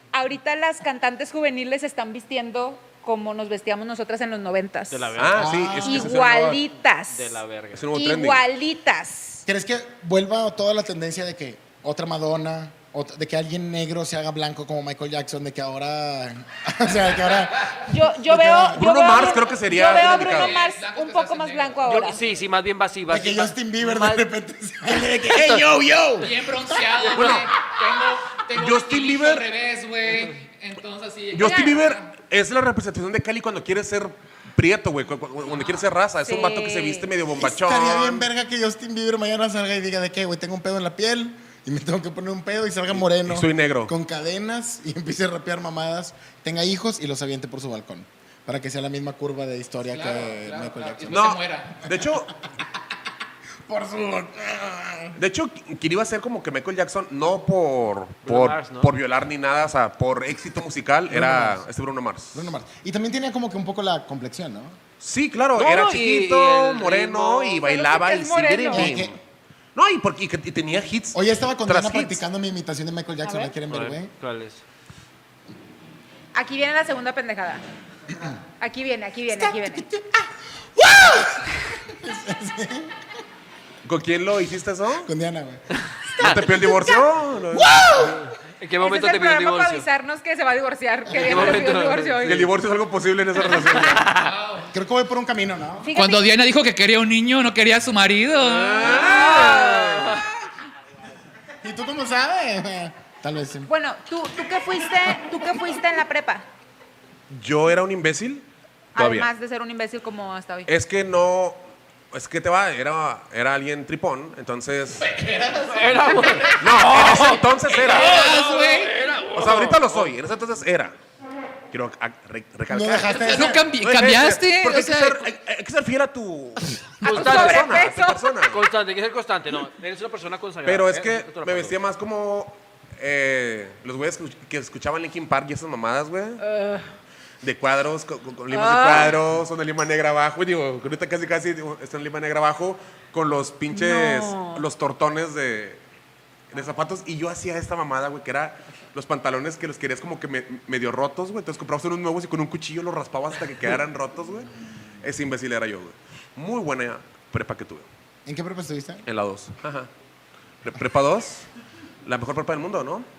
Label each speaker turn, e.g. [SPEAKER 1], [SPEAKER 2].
[SPEAKER 1] ahorita las cantantes juveniles se están vistiendo como nos vestíamos nosotras en los noventas,
[SPEAKER 2] De la verga.
[SPEAKER 3] Ah, sí, es que ese es el nuevo-
[SPEAKER 1] igualitas,
[SPEAKER 2] De la verga.
[SPEAKER 3] Es un nuevo trending.
[SPEAKER 1] igualitas.
[SPEAKER 4] ¿Crees que vuelva toda la tendencia de que otra Madonna, ot- de que alguien negro se haga blanco como Michael Jackson, de que ahora. o sea, de que ahora.
[SPEAKER 1] Yo, yo veo, yo
[SPEAKER 3] Bruno
[SPEAKER 1] veo a
[SPEAKER 3] Mars
[SPEAKER 1] Bru-
[SPEAKER 3] creo que sería
[SPEAKER 1] yo veo a
[SPEAKER 3] indicado.
[SPEAKER 1] Bruno Mars
[SPEAKER 5] Blanco que
[SPEAKER 1] un
[SPEAKER 5] se
[SPEAKER 1] poco
[SPEAKER 5] hace
[SPEAKER 1] más
[SPEAKER 5] negro.
[SPEAKER 1] blanco
[SPEAKER 2] Yo-
[SPEAKER 1] ahora.
[SPEAKER 2] sí, sí, más bien va así. Va
[SPEAKER 4] De que
[SPEAKER 2] así, va-
[SPEAKER 4] Justin Bieber
[SPEAKER 2] más-
[SPEAKER 4] de repente sale de que, ¡Hey, yo, yo!
[SPEAKER 5] Bien bronceado,
[SPEAKER 3] Bueno,
[SPEAKER 5] güey. Tengo, tengo
[SPEAKER 3] Justin
[SPEAKER 5] vitiligo
[SPEAKER 3] Bieber-
[SPEAKER 5] al revés, güey. Entonces así.
[SPEAKER 3] Justin Bieber es la representación de Cali cuando quiere ser prieto, güey, cu- cu- cuando quiere ser raza. Es
[SPEAKER 1] Sí.
[SPEAKER 3] un vato que se viste medio bombachón.
[SPEAKER 4] Estaría bien verga que Justin Bieber mañana salga y diga de que, güey, tengo un pedo en la piel y me tengo que poner un pedo y salga moreno.
[SPEAKER 3] y soy negro.
[SPEAKER 4] Con cadenas y empiece a rapear mamadas, tenga hijos y los aviente por su balcón. Para que sea la misma curva de historia
[SPEAKER 5] Claro,
[SPEAKER 4] que
[SPEAKER 5] claro,
[SPEAKER 4] Michael
[SPEAKER 5] claro.
[SPEAKER 4] Jackson.
[SPEAKER 5] No se muera.
[SPEAKER 3] De hecho,
[SPEAKER 4] Por su
[SPEAKER 3] de hecho, quien iba a ser como que Michael Jackson, no por,
[SPEAKER 2] Bruno
[SPEAKER 3] por,
[SPEAKER 2] Mars, ¿no?
[SPEAKER 3] por violar ni nada, o sea, por éxito musical, era este Bruno Mars.
[SPEAKER 4] Bruno Mars. Y también tenía como que un poco la complexión, ¿no?
[SPEAKER 3] Sí, claro,
[SPEAKER 2] No,
[SPEAKER 3] era
[SPEAKER 2] no, y-
[SPEAKER 3] chiquito,
[SPEAKER 2] y el
[SPEAKER 3] moreno
[SPEAKER 2] ritmo.
[SPEAKER 3] y bailaba
[SPEAKER 1] Pero
[SPEAKER 3] y
[SPEAKER 1] sí que es
[SPEAKER 3] sí,
[SPEAKER 1] moreno.
[SPEAKER 3] mire, mire. No, y, porque, y que- y tenía hits.
[SPEAKER 4] Oye, estaba con
[SPEAKER 3] tras
[SPEAKER 4] Diana
[SPEAKER 3] hits.
[SPEAKER 4] practicando mi imitación de Michael Jackson.
[SPEAKER 1] A ver.
[SPEAKER 4] ¿La quieren
[SPEAKER 2] A
[SPEAKER 4] ver,
[SPEAKER 2] ver,
[SPEAKER 4] güey?
[SPEAKER 2] ¿Cuál es?
[SPEAKER 1] Aquí viene la segunda pendejada. Aquí viene, aquí viene, aquí viene.
[SPEAKER 3] ¿Con quién lo hiciste eso?
[SPEAKER 4] Con Diana, güey.
[SPEAKER 3] ¿No te pidió el divorcio? No.
[SPEAKER 2] ¿En qué
[SPEAKER 1] Ese
[SPEAKER 2] momento
[SPEAKER 1] es
[SPEAKER 2] te
[SPEAKER 1] el
[SPEAKER 2] pidió el
[SPEAKER 1] programa para
[SPEAKER 2] divorcio?
[SPEAKER 1] avisarnos que se va a divorciar. Que
[SPEAKER 2] qué
[SPEAKER 1] ya se pidió
[SPEAKER 2] momento?
[SPEAKER 1] el divorcio hoy.
[SPEAKER 3] Que el divorcio es algo posible en esa relación. güey.
[SPEAKER 4] Creo que voy por un camino, ¿no?
[SPEAKER 1] Fíjate-
[SPEAKER 5] Cuando Diana dijo que quería un niño, no quería a su marido.
[SPEAKER 3] Ah,
[SPEAKER 4] ¿Y tú cómo sabes? Tal vez sí.
[SPEAKER 1] Bueno, ¿tú, tú qué fuiste, tú qué fuiste en la prepa,
[SPEAKER 3] Yo era un imbécil. Todavía. Eh.
[SPEAKER 1] además de ser un imbécil como hasta hoy.
[SPEAKER 3] Es que no. Es que te va, era, era alguien tripón, entonces.
[SPEAKER 2] Era, güey.
[SPEAKER 3] No, en ese entonces era.
[SPEAKER 5] Ah, güey.
[SPEAKER 3] O sea, ahorita lo soy, en ese entonces era. Quiero ac- re- recalcar.
[SPEAKER 4] No dejaste de
[SPEAKER 5] No
[SPEAKER 4] ser.
[SPEAKER 5] cambi-
[SPEAKER 3] No dejaste.
[SPEAKER 5] cambiaste.
[SPEAKER 3] este, Porque
[SPEAKER 5] o
[SPEAKER 3] hay, que
[SPEAKER 5] sea,
[SPEAKER 3] ser, hay- hay que ser fiel a tu.
[SPEAKER 1] A tu
[SPEAKER 3] persona,
[SPEAKER 2] Constante,
[SPEAKER 3] a tu
[SPEAKER 1] sobrepeso.
[SPEAKER 3] persona.
[SPEAKER 2] constante, hay que ser constante, no. Eres una persona consagrada.
[SPEAKER 3] Pero es
[SPEAKER 2] ¿eh?
[SPEAKER 3] que
[SPEAKER 2] Eso te lo
[SPEAKER 3] me
[SPEAKER 2] pago.
[SPEAKER 3] vestía más como eh, los güeyes que- que escuchaban Linkin Park y esas mamadas, güey.
[SPEAKER 2] Eh.
[SPEAKER 3] De cuadros, con, con- con limas de
[SPEAKER 1] Ah.
[SPEAKER 3] cuadros, una lima negra abajo. Y digo, ahorita casi casi digo, está en lima negra abajo con los pinches,
[SPEAKER 1] No.
[SPEAKER 3] los tortones de, de zapatos. Y yo hacía esta mamada, güey, que era los pantalones que los querías como que me- medio rotos, güey. Entonces comprabas unos nuevos y con un cuchillo los raspabas hasta que quedaran rotos, güey. Ese imbécil era yo, güey. Muy buena prepa que tuve.
[SPEAKER 4] ¿En qué prepa estuviste?
[SPEAKER 3] En la 2. Ajá. Pre- Prepa 2. La mejor prepa del mundo, ¿no?